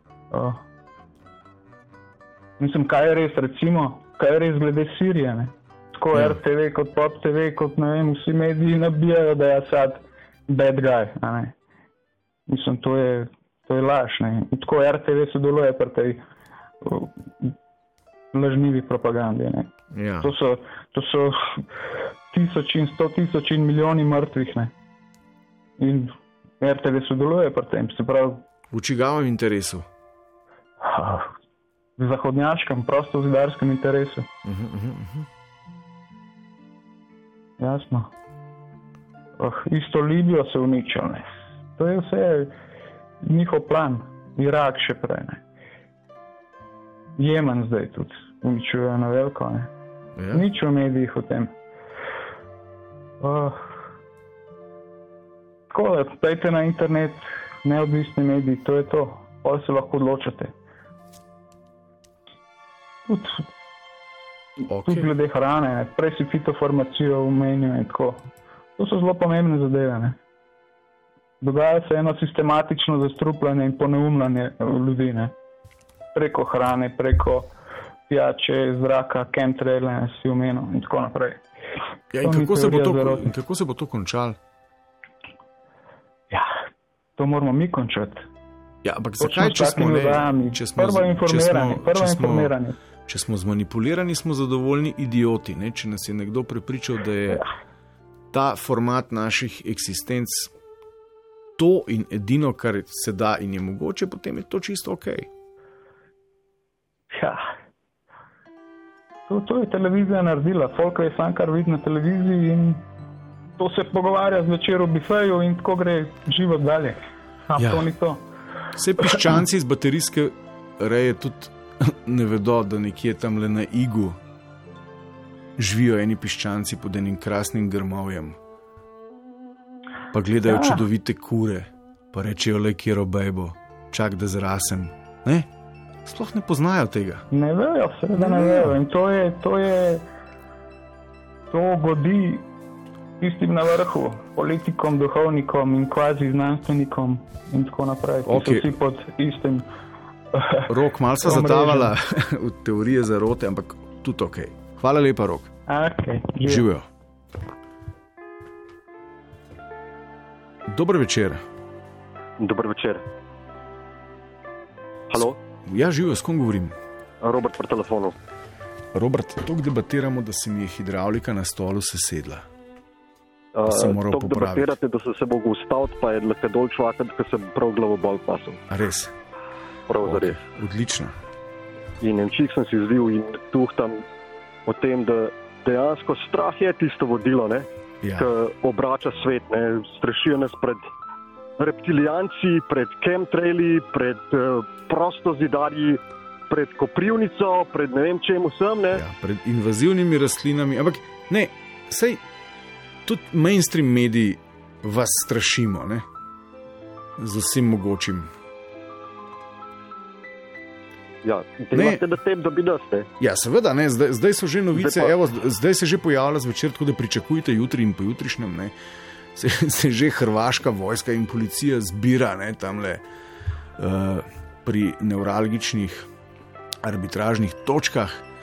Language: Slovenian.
Uh, mislim, kaj je res, recimo, kaj je res glede Sirije. Ne. Tako Ja. RTV kot Pop TV, kot ne vem, vsi mediji nabijajo, da je sad bad guy. a ne. Mislim, to je, to je laž. Ne. In Tako RTV sodeluje pri tej uh, lažnivi propagandi. Ne. Ja. To so, to so tisoč in sto tisoč in milijoni mrtvih. Ne. In RTV sodeluje pri tem, se pravi, V čigavem interesu? v zahodnjaškem, prosto zidarskem interesu. Uh -huh, uh -huh. Jasno. Oh, isto Libijo se uničil. Ne. To je vse njihov plan, Irak še prej. Ne. Jemen zdaj tudi uničujejo na veliko. Ne. Ja. Nič v medijih o tem. Oh. Tako da, pejte na internet, neodvisni mediji, to je to, pa se lahko odločate. Tudi, Ok. tudi glede hrane, ne. prej si fitofarmacijo omenil in tako. To so zelo pomembne zadeve. Ne. Dogaja se eno sistematično zastrupljanje in poneumljanje ljudi. Ne. Preko hrane, preko pijače, zraka, chemtraile, si omenil in tako naprej. Ja, in, kako se to, in kako se bo to končalo? Ja, to moramo mi končati. Ja, ampak zakaj, če smo, ne, če smo, Prvo smo, prvo če smo, informiranje. če smo zmanipulirani, smo zadovoljni idioti. Ne? Če nas je nekdo prepričal, da je ta format naših eksistenc to in edino, kar se da in je mogoče, potem je to čisto ok. Ja. To, to je televizija naredila, folk je sam kar vidi na televiziji in to se pogovarja zvečer v bifeju in tako gre život dalje. A, Ja. To ni to. Vse piščanci iz baterijske reje tudi ne vedo, da nekje tam le na igu živijo eni piščanci pod enim krasnim grmovjem. Pa gledajo Ja. čudovite kure, pa rečejo le, kjer obejbo, čak da zrasem. Ne? Sploh ne poznajo tega. Ne vejo, seveda ne Ne vejo. In to je, to je, to godi tistim na vrhu, politikom, duhovnikom in kvazi znanstvenikom in tako naprej, so vsi pod istim. Rok, malo se omrežjem. zatavala v teorije zarote, ampak tudi ok. Hvala lepa, rok. Okay, Živijo. Dober večer. Dober večer. Halo, Ja, živijo, s kom govorim? Robert pri telefonu. Robert, tako debatiramo, da se mi je hidravlika na stolu sesedla. Uh, sem popraviti. debatirate, da se, se bo ustavil, pa je lahko dol človek, da se bo prav glavo bolj pasel. Res? Prav za res. Odlično. In en čik sem si zvil in tuhtam o tem, da dejansko strah je tisto vodilo, ne, Ja. ki obrača svet, ne, strašijo nas pred reptilijanci, pred chemtraili, pred uh, prostozidarji, pred koprivnico, pred ne vem čem vsem. Ne. Ja, pred invazivnimi rastlinami. Ampak ne, sej tudi mainstream mediji vas strašimo. Ne? z vsem mogočim. Ja, delate na tem, da bi nas ne. Ja, seveda, ne, zdaj, zdaj so že novice, Zdaj pa- evo, zdaj se že pojavlja zvečer, tako da pričakujte jutri in pojutrišnjem. Ne, se, se že hrvaška vojska in policija zbira ne, tamle uh, pri nevralgičnih arbitražnih točkah.